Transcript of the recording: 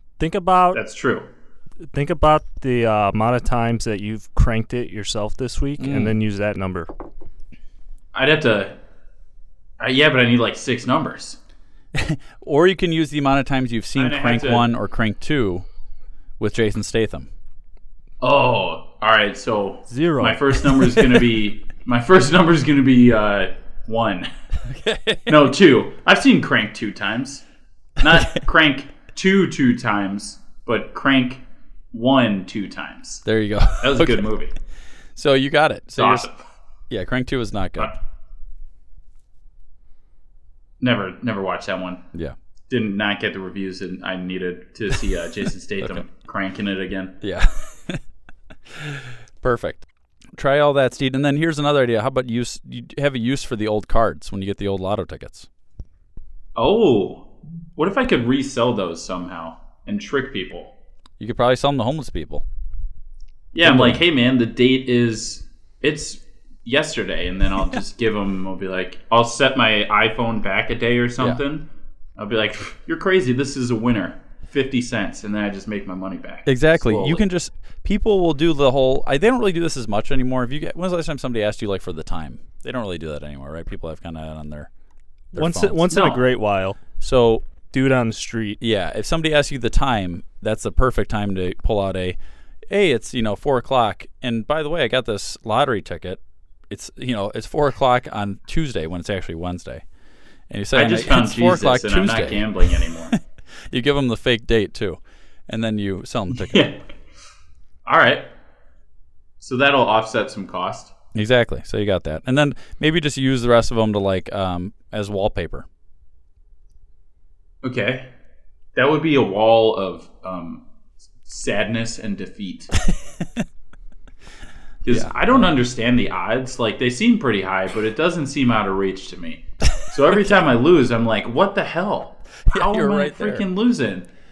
Think about That's true. think about the uh, amount of times that you've Mm. cranked it yourself this week, and then use that number. I'd have to Uh, yeah, but I need like six numbers. Or you can use the amount of times you've seen I'd have Crank to- 1 or Crank 2 with Jason Statham. Oh, all right. So Zero. My first number is gonna be my first number is gonna be uh, one. No, two. I've seen Crank two times, not Crank two two times, but Crank one two times. There you go. That was a good Okay. movie. So you got it. So you're s- Awesome. Yeah, Crank 2 is not good. Never, never watched that one. Yeah. Did not get the reviews, and I needed to see uh, Jason Statham cranking it again. Yeah. Perfect. Try all that, Steed. And then here's another idea. How about use? You have a use for the old cards when you get the old lotto tickets. Oh, what if I could resell those somehow and trick people? You could probably sell them to homeless people. Yeah, I'm like, hey man, the date is it's yesterday, and then I'll just give them. I'll be like, I'll set my iPhone back a day or something. I'll be like, you're crazy. This is a winner, fifty cents, and then I just make my money back. Exactly. Slowly. You can just people will do the whole. I, they don't really do this as much anymore. If you get, when's the last time somebody asked you like for the time? They don't really do that anymore, right? People have kind of on their, their Once phones. once in a great while. So dude on the street. Yeah, if somebody asks you the time, that's the perfect time to pull out a, hey, it's you know four o'clock, and by the way, I got this lottery ticket. It's you know it's four o'clock on Tuesday when it's actually Wednesday, and you say I I'm just like, found it's four Jesus o'clock and Tuesday. I'm not gambling anymore. you give them the fake date too, and then you sell them the ticket. Yeah. All right. So that'll offset some cost. Exactly. So you got that, and then maybe just use the rest of them to like um, as wallpaper. Okay. That would be a wall of um, sadness and defeat. Because I don't understand the odds. Like, they seem pretty high, but it doesn't seem out of reach to me. So every time I lose, I'm like, what the hell? How you're am I right there. freaking losing?